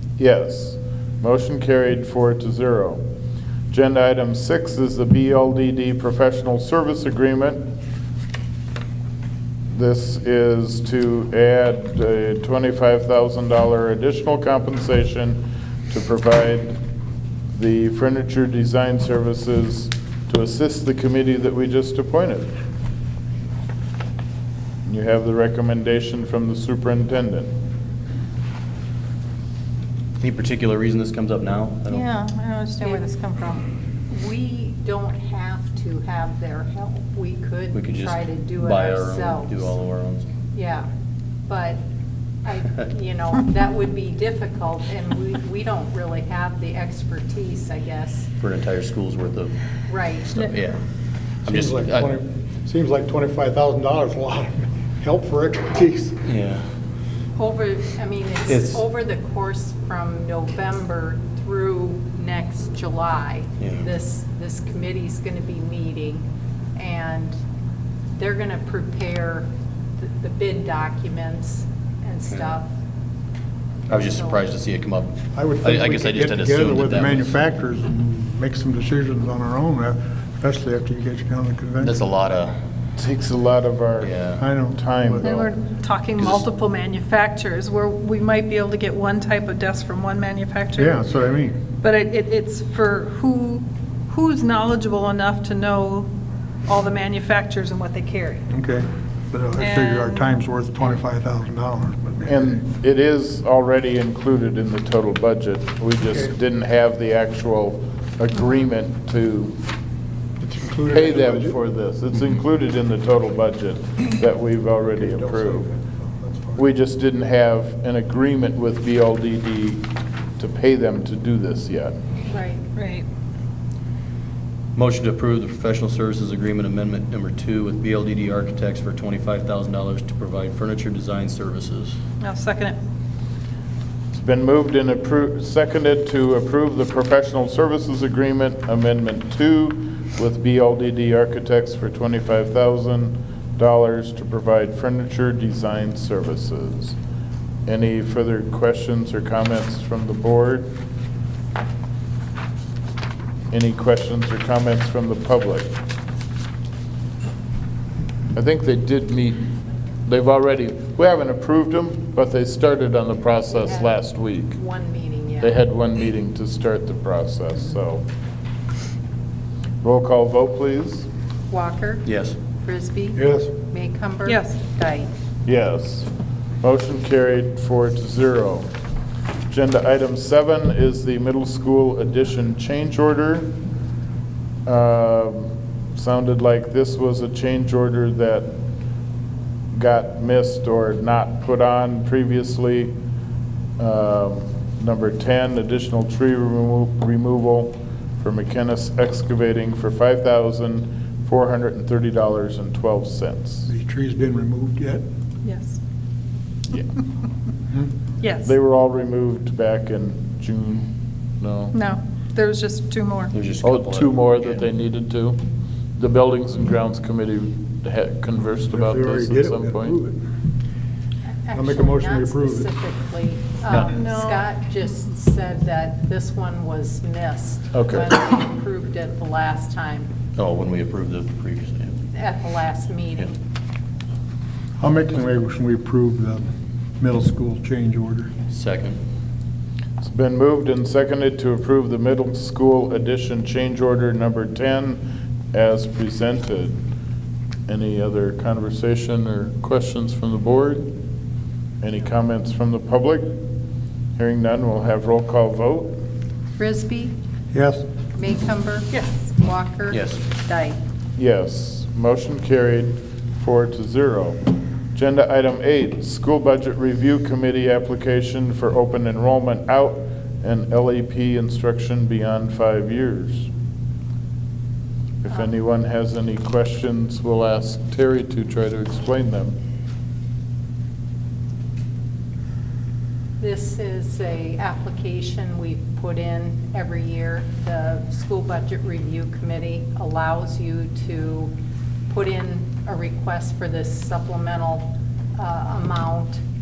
Yes. Motion carried four to zero. Agenda item six is the BLDD Professional Service Agreement. This is to add a $25,000 additional compensation to provide the furniture design services to assist the committee that we just appointed. You have the recommendation from the superintendent. Any particular reason this comes up now? I don't- Yeah, I don't understand where this come from. We don't have to have their help. We could We could just try to do it buy our own, ourselves. do all of our own. Yeah, but I, you know, that would be difficult, and we, we don't really have the expertise, I guess. For an entire school's worth of Right. stuff, yeah. I'm Seems just, like I- 20, seems like $25,000, a lot of help for expertise. yeah. Over, I mean, It's- it's over the course from November through next July. Yeah. This, this committee's going to be meeting, and they're going to prepare the- the bid documents and stuff. I was just surprised to see it come up. I would think we guess I could get just had together assumed that with the that was- manufacturers and make some decisions on our own, uh, especially after you get down to the convention. That's a lot of, Takes a lot of our Yeah. I know. time, And though. we're talking multiple manufacturers, where we might be able to get one type of desk from one manufacturer. Yeah, that's what I mean. But it, it- it's for who, who's knowledgeable enough to know all the manufacturers and what they carry. Okay. But uh, I figure our And- time's worth $25,000, but maybe. And it is already included in the total budget. We Okay. just didn't have the actual agreement to It's included pay in the them budget? for this. It's included in the total budget that we've already Don't say approved. that. That's fine. We just didn't have an agreement with BLDD to pay them to do this yet. Right. Right. motion to approve the professional services agreement amendment number two with BLDD Architects for $25,000 to provide furniture design services. I'll second it. It's been moved and appro- seconded to approve the professional services agreement amendment two with BLDD Architects for twenty-five thousand dollars to provide furniture design services. Any further questions or comments from the board? Any questions or comments from the public? I think they did meet, they've already, we haven't approved them, but they started on the process Yeah. last week. One meeting, yeah. They had one meeting to start the process, so. Roll call vote, please. Walker. Yes. Frisbee. Yes. Maycumber. Yes. Dyke. Yes. Motion carried four to zero. Agenda item seven is the middle school addition change order. Um, Sounded like this was a change order that got missed or not put on previously. Um, Number 10, additional tree remo- removal for McKennis Excavating for $5,430.12. The tree's been removed yet? Yes. Yeah. Hmm? Yes. They were all removed back in June, no? No, there was just two more. There's just a Oh, couple two of- more that yeah. they needed to? The Buildings and Grounds Committee had conversed about If we already this did at it, we some gotta point. move it. I'll I'll make a motion to approve it. Not specifically. No. Um, No. Scott just said that this one was missed. Okay. When we approved it the last time, Oh, when we approved the previous, yeah. at the last meeting. I'll make the motion, we approve the middle school change order. second. It's been moved and seconded to approve the middle school addition change order number 10 as presented. Any other conversation or questions from the board? Any comments from the public? Hearing none, we'll have roll call vote. Frisbee, Yes? Maycumber. Yes. Walker. Yes. Dyke. Yes, motion carried four to zero. Agenda item eight, School Budget Review Committee application for open enrollment out and LEP instruction beyond five years. If anyone has any questions, we'll ask Terry to try to explain them. This is a application we put in every year. The School Budget Review Committee allows you to put in a request for this supplemental uh, amount